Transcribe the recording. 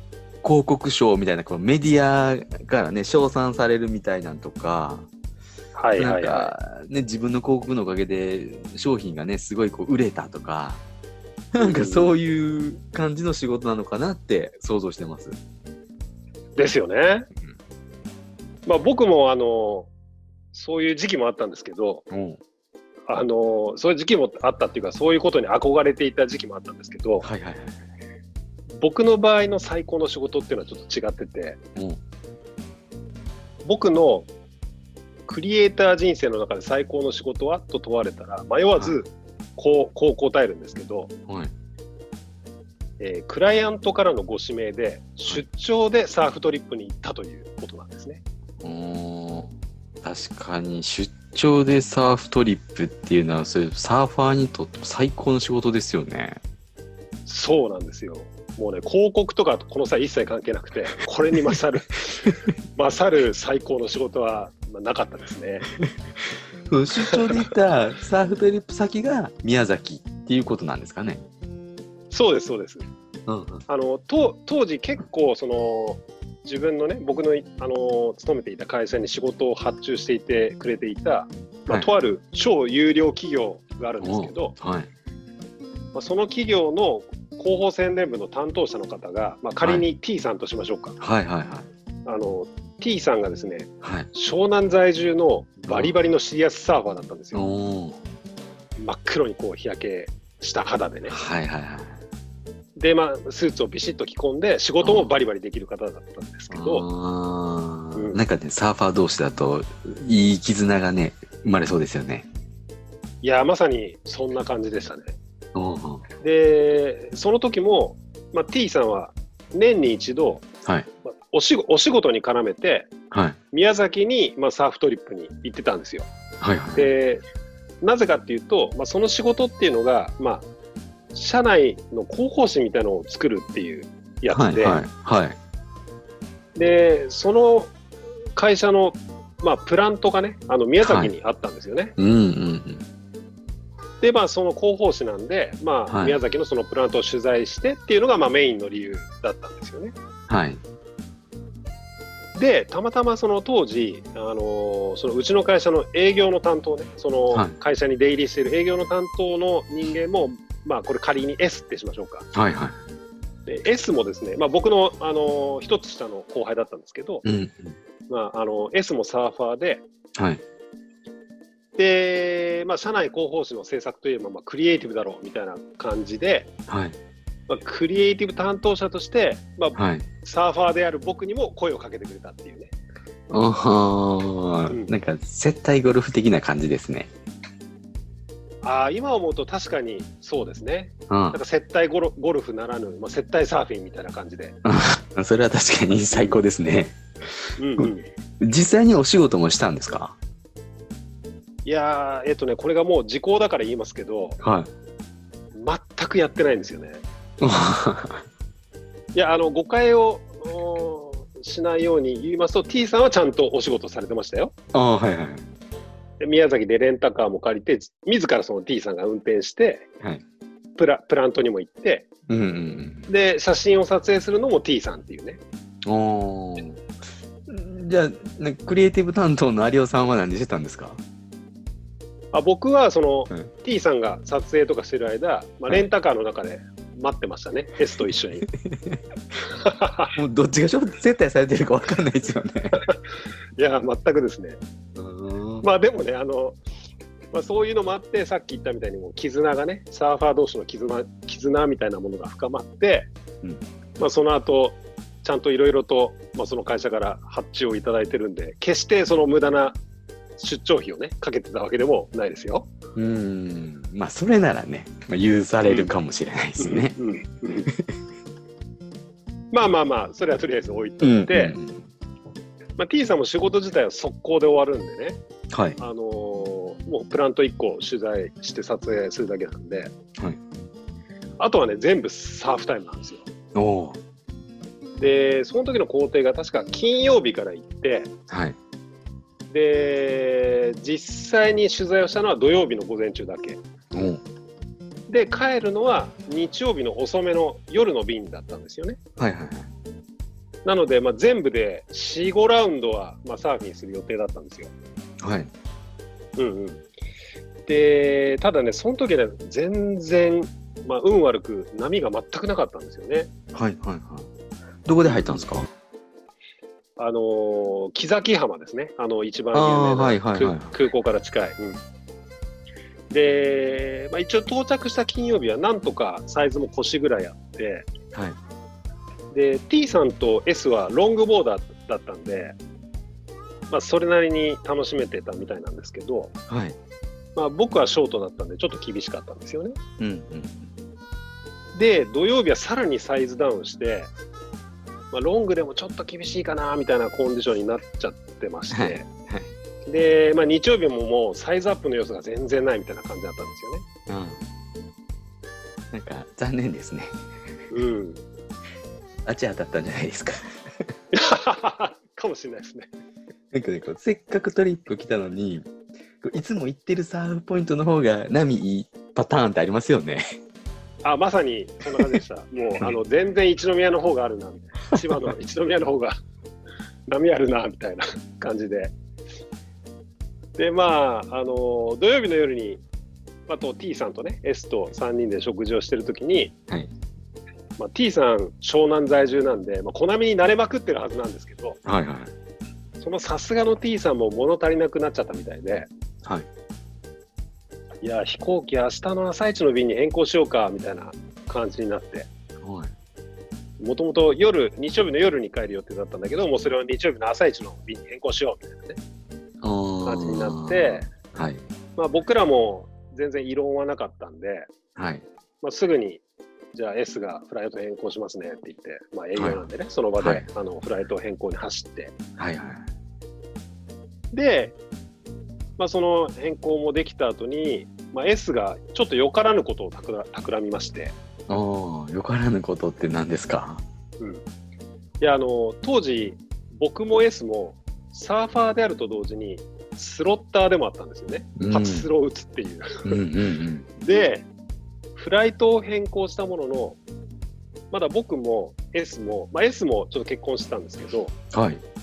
広告賞みたいなこうメディアからね称賛されるみたいなんとかなんはいはいはか、ね、自分の広告のおかげで商品がね、すごいこう売れたとか、なんかそういう感じの仕事なのかなって想像してます。い。ですよね。まあ、僕も、あの、そういう時期もあったんですけど、うん。あの、そういう時期もあったっていうか、そういうことに憧れていた時期もあったんですけど、はいはいはい。僕の場合の最高の仕事っていうのはちょっと違ってて、うん僕のクリエイター人生の中で最高の仕事はと問われたら、迷わずこうこう答えるんですけど、はい。えークライアントからのご指名で出張でサーフトリップに行ったということなんですね。確かに出張でサーフトリップっていうのは、それサーファーにとっても最高の仕事ですよね。そうなんですよ。もうね、広告とかとこの際一切関係なくて、これに勝る、勝る最高の仕事はまあなかったですね。出張で行ったサーフトリップ先が宮崎っていうことなんですかね。そうです、そうです。うんうん。あのと当時結構その自分のね僕のいあの勤めていた会社に仕事を発注していてくれていた、まあはいとある超有料企業があるんですけど、はい。まあ、その企業の広報宣伝部の担当者の方が、まあ、仮に T さんとしましょうか、はいはいはい。あの T さんがですねはい。湘南在住のバリバリのシリアスサーファーだったんですよ。真っ黒にこう日焼けした肌でね。はいはいはい。でまあスーツをビシッと着込んで仕事もバリバリできる方だったんですけど、うん。なんかね、サーファー同士だと、いい絆がね、生まれそうですよね。いやまさにそんな感じでしたねでその時もまあ、T さんは年に一度、はい。まあお仕お仕事に絡めて、はい。宮崎に、まあ、サーフトリップに行ってたんですよ。はい。はい。で、なぜかっていうと、まあ、その仕事っていうのが、まあ、社内の広報誌みたいなのを作るっていうやつはい。で、はい。はい。で、その会社の、まあ、プラントがね、あの宮崎にあったんですよね。うんうんうん。で、まあ、その広報誌なんで、まあ、はい宮崎のそのプラントを取材してっていうのが、まあ、メインの理由だったんですよね。はい。で、たまたまその当時、あのーそのうちの会社の営業の担当ね、そはいの会社に出入りしている営業の担当の人間も、まあ、これ仮に S ってしましょうか。はい。はい。で S もですね、まあ、僕の、あのー一つ下の後輩だったんですけど、うんうん。まあ、あの S もサーファーで、はい。で、まあ、社内広報誌の制作といえば、まあ、クリエイティブだろうみたいな感じで、はい。まあ、クリエイティブ担当者として、まあ、はい。サーファーである僕にも声をかけてくれたっていうね。おはうんなんか、接待ゴルフ的な感じですね。ああ、今思うと確かにそうですね。うんなん。か接待ゴルゴルフならぬ、まあ、接待サーフィンみたいな感じで。それは確かに最高ですね。うんうん、実際にお仕事もしたんですか？いやー、えっとね、これがもう時効だから言いますけど、はい。全くやってないんですよね。いや、あの誤解をしないように言いますと、T さんはちゃんとお仕事されてましたよ。ああ、はいはい。で宮崎でレンタカーも借りて、自らその T さんが運転して、はい。プラプラントにも行って、うんうんで、写真を撮影するのも T さんっていうね。うん。おーじゃあ、クリエイティブ担当の有尾さんは何してたんですか？あ僕はその、うん T さんが撮影とかしてる間、まあ、はいレンタカーの中で待ってましたね、S と一緒に。もうどっちが接待されてるか分かんないですよね。いや、全くですね。うんまあでもね、あのまあ、そういうのもあって、さっき言ったみたいにもう絆がね、サーファー同士の絆絆みたいなものが深まって、うんまあ、その後ちゃんといろいろと、まあ、その会社から発注をいただいてるんで、決してその無駄な出張費をね、かけてたわけでもないですよ。うん。まあ、それならね、まあ、許されるかもしれないですね。うんうんまあまあまあ、それはとりあえず置いとうんいて、うんまあ、T さんも仕事自体は速攻で終わるんでね、はい。あのーもうプラント1個取材して撮影するだけなんで、はいあとはね、全部サーフタイムなんですよ。おーで、その時の工程が確か金曜日から行って、はい。で、実際に取材をしたのは土曜日の午前中だけ。おーで、帰るのは日曜日の遅めの夜の便だったんですよね。はいはいはい。なので、まあ、全部で4、5ラウンドは、まあ、サーフィンする予定だったんですよ。はい。うんうん。で、ただね、その時ね、全然、まあ、運悪く波が全くなかったんですよね。はいはいはい。どこで入ったんですか？あのー木崎浜ですね。あの、一番あ有名な、空港から近い。うんで、まあ、一応到着した金曜日はなんとかサイズも腰ぐらいあって、はい。で、T さんと S はロングボーダーだったんで、まあ、それなりに楽しめてたみたいなんですけど、はい。まあ、僕はショートだったんで、ちょっと厳しかったんですよね。うんうん。で、土曜日はさらにサイズダウンして、まあ、ロングでもちょっと厳しいかなみたいなコンディションになっちゃってまして、はいはいで、まあ、日曜日ももうサイズアップの要素が全然ないみたいな感じだったんですよね。うん。なんか、残念ですね。うん。あっち当たったんじゃないですか。かもしれないですね。なんかね、こうせっかくトリップ来たのに、いつも行ってるサーフポイントの方が波いいパターンってありますよね。あ、まさにそんな感じでした。もう、あの、全然一宮の方があるな、みたいな。千葉の一宮の方が波あるな、みたいな感じで。で、まあ、あの、土曜日の夜に、あと T さんとね、S と3人で食事をしてるときに、はいまあ、T さん、湘南在住なんで、まあ、コナミに慣れまくってるはずなんですけど、はいはい。そのさすがの T さんも物足りなくなっちゃったみたいで、はい。いや、飛行機明日の朝一の便に変更しようか、みたいな感じになって、はい。もともと夜、日曜日の夜に帰る予定だったんだけど、もうそれを日曜日の朝一の便に変更しようみたいなね、感じになって、はい。まあ、僕らも全然異論はなかったんで、はい。まあ、すぐにじゃあ S がフライト変更しますねって言って、まあ営業なんでね、その場で、はいあのフライト変更に走って、はいはい。で、まあその変更もできた後に、まあ S がちょっとよからぬことをたくら企みまして、よからぬことって何ですか？うん。いや、あの、当時、僕も S もサーファーであると同時に、スロッターでもあったんですよね。うん初スロー打つっていう。うんうんうん。で、フライトを変更したものの、まだ僕も S も、まあ、S もちょっと結婚してたんですけど、はい。